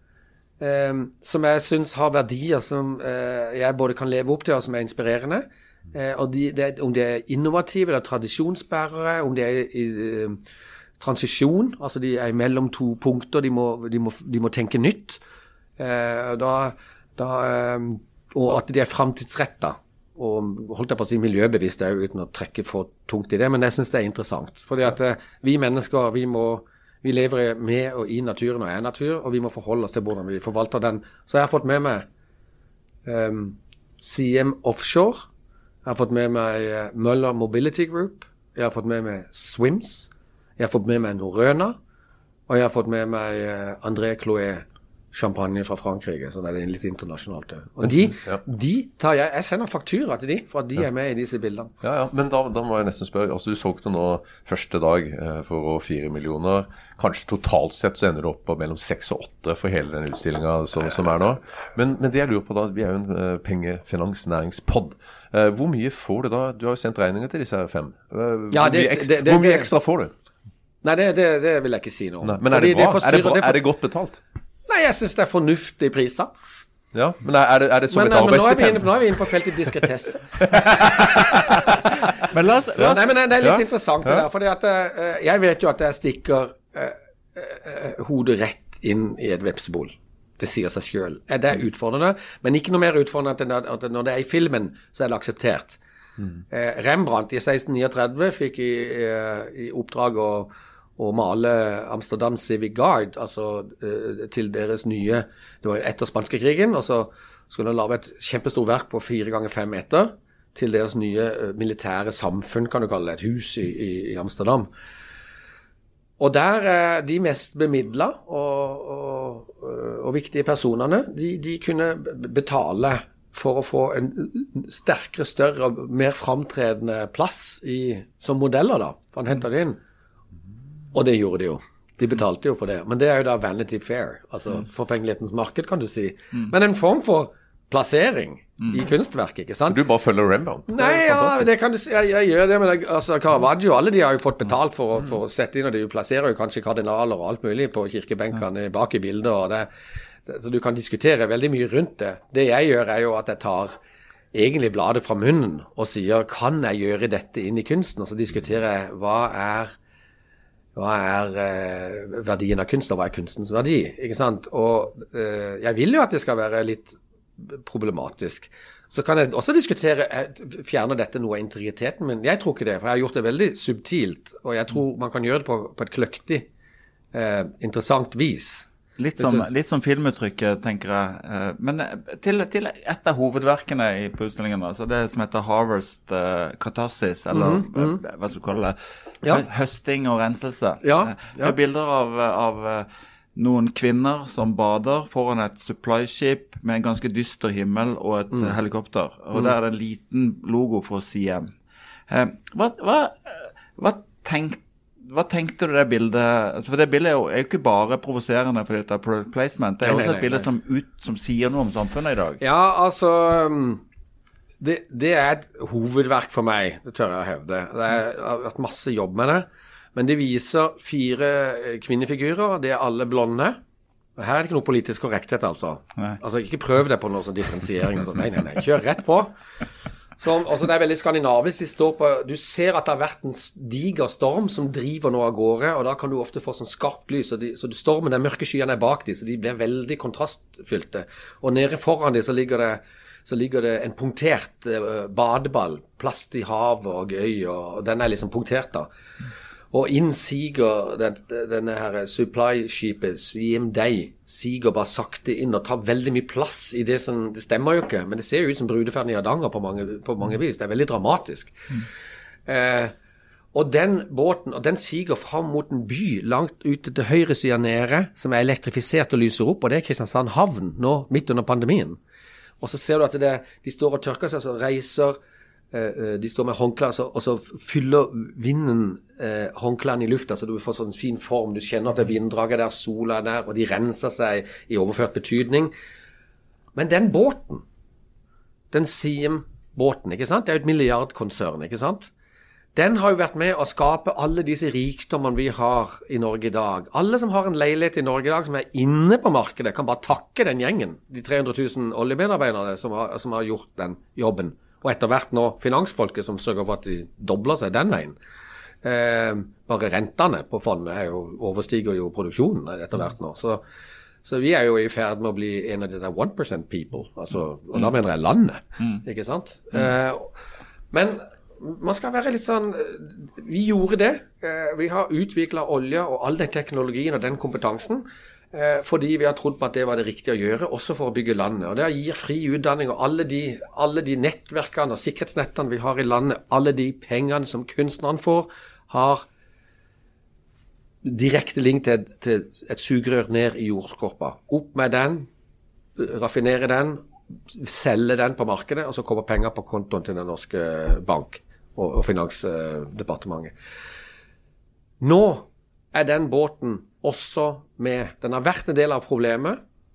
um, som jeg syns har verdier som uh, jeg både kan leve opp til, og som er inspirerende. Eh, og de, det, Om de er innovative eller tradisjonsbærere, om de er i eh, transisjon, altså de er mellom to punkter, de må, de må, de må tenke nytt. Eh, da, da, og at de er framtidsretta. Og holdt jeg på å si miljøbevisste uten å trekke for tungt i det, men jeg syns det er interessant. Fordi at vi mennesker, vi må vi lever med og i naturen og er natur, og vi må forholde oss til hvordan vi forvalter den. Så jeg har fått med meg um, CM Offshore, jeg har fått med meg eh, Møller Mobility Group. Jeg har fått med meg Swims. Jeg har fått med meg Norøna. Og jeg har fått med meg eh, André Clouet champagne fra Frankrike. Så det er litt internasjonalt. Og de, ja. de tar jeg Jeg sender faktura til de for at de ja. er med i disse bildene. Ja, ja. Men da, da, må jeg nesten spørre. altså Du solgte nå første dag eh, for fire millioner. Kanskje totalt sett så ender du opp på mellom seks og åtte for hele den utstillinga som, som, er nå. Men, men, det jeg lurer på da, vi er jo en pengefinansnæringspod. Uh, hvor mye får du da? Du har jo sendt regninger til disse fem. Hvor, ja, det, mye ekstra, det, det, hvor mye ekstra får du? Nei, det, vil jeg ikke si noe om. Men er det bra? er, det bra? er det godt betalt? Nei, jeg syns det er fornuftige priser. Ja, Men er det, er det som Men, et arbeidsstipend? nå, nå er vi inne på feltet diskretesse. Men la oss, la oss nei, men det er litt Ja. interessant det der. For at eh, jeg vet jo at jeg stikker uh, uh, hodet rett inn i et vepsebol. Det sier seg sjøl. Det er utfordrende, men ikke noe mer utfordrende enn at når det er i filmen, så er det akseptert. Eh, Rembrandt i 1639 fikk i, eh, i oppdrag å, å male Amsterdam Civic Guard, altså eh, til deres nye Det var etter spanskekrigen, og så skulle han lage et kjempestort verk på fire ganger fem meter til deres nye eh, militære samfunn, kan du kalle det, et hus i, i, Amsterdam. Og der er de mest bemidla og, og, og viktige personene, de, de kunne betale for å få en sterkere, større og mer framtredende plass i, som modeller, da. For han henta det inn. Og det gjorde de jo. De betalte jo for det. Men det er jo da Vanity Fair, altså forfengelighetens marked, kan du si. Men en form for plassering i kunstverket, ikke sant? Du bare følger Rembrandt. Det Nei, ja, det kan du si. Jeg, jeg gjør det, men jeg, altså, Caravaggio alle de har jo fått betalt for, å- for å sette inn, og de plasserer jo kanskje kardinaler og alt mulig på kirkebenkene bak i bildet. og det, det, Så du kan diskutere veldig mye rundt det. Det jeg gjør, er jo at jeg tar egentlig bladet fra munnen og sier kan jeg gjøre dette inn i kunsten? Og så diskuterer jeg hva er hva er eh, verdien av kunst, og hva er kunstens verdi? ikke sant? Og eh, jeg vil jo at det skal være litt problematisk. Så kan jeg også diskutere eh, fjerner dette noe av integriteten min. Jeg tror ikke det, for jeg har gjort det veldig subtilt. Og jeg tror man kan gjøre det på, på et kløktig, eh, interessant vis. Litt som, litt som filmuttrykket, tenker jeg. Eh, Men eh, til, til et av hovedverkene i, på utstillingen, altså det som heter 'Harvest uh, Catharsis', eller -hmm. hva skal du kalle det? Ja. Høsting og renselse. Ja, ja. Det er bilder av, av eh, noen kvinner som bader foran et supply-skip med en ganske dyster himmel og et Mm. eh, helikopter. Og der er det en liten logo for CM. Eh, hva, hva, hva, tenk, hva tenkte du det bildet For det bildet er jo, er jo ikke bare provoserende fordi det er product placement. Det er jo også et bilde som, ut, som sier noe om samfunnet i dag. Ja, altså um, det, det er et hovedverk for meg, det tør jeg å hevde. Det er, jeg har hatt masse jobb med det. Men det viser fire eh, kvinnefigurer. De er alle blonde. Og Her er det ikke noe politisk korrekthet, altså. Nei. Altså, Ikke prøv deg på noe sånn differensiering. Altså. Nei, nei, nei. Kjør rett på. Som, altså, det er veldig skandinavisk. De på, du ser at det har vært en diger storm som driver nå av gårde, og da kan du ofte få sånn skarpt lys. Og de, så du stormen, de mørke skyene er bak dem, så de blir veldig kontrastfylte. Og nede foran dem så ligger det, så ligger det en punktert eh, badeball. Plast i havet og gøy, og den er liksom punktert, da. Og inn siger den, denne her supply-skipet, CM Day, siger bare sakte inn og tar veldig mye plass i det som Det stemmer jo ikke, men det ser jo ut som brudeferden i Hardanger på på mange vis. Det er veldig dramatisk. Eh, og den båten og den siger fram mot en by langt ute til høyre side nede, som er elektrifisert og lyser opp, og det er Kristiansand havn nå midt under pandemien. Og så ser du at det, de står og tørker seg, så reiser De står med håndklær, og så fyller vinden eh, håndklærne i lufta, så du får sånn fin form. Du kjenner at det er vinddraget der, sola er der, og de renser seg i overført betydning. Men den båten, den Siem-båten, ikke sant? det er jo et milliardkonsern, ikke sant? Den har jo vært med å skape alle disse rikdommene vi har i Norge i dag. Alle som har en leilighet i Norge i dag som er inne på markedet, kan bare takke den gjengen. De 300 000 oljemedarbeiderne som har, som har gjort den jobben. Og etter hvert nå finansfolket som sørger for at de dobler seg den veien. Eh, bare rentene på fondet er jo, overstiger jo produksjonen etter hvert nå. Så, så vi er jo i ferd med å bli en av de der 1% people. Altså, og da mener jeg landet, ikke sant? Eh, men man skal være litt sånn Vi gjorde det. Eh, Vi har utvikla olje og all den teknologien og den kompetansen eh, fordi vi har trodd på at det var det riktige å gjøre, også for å bygge landet. Og Det gir fri utdanning og alle de, alle de nettverkene og sikkerhetsnettene vi har i landet, alle de pengene som kunstnerne får, har direkte link til, til et sugerør ned i jordskorpa. Opp med den, raffinere den, selge den på markedet, og så kommer penger på kontoen til den norske bank og, og Finansdepartementet. Nå er den båten også med. Den har vært en del av problemet.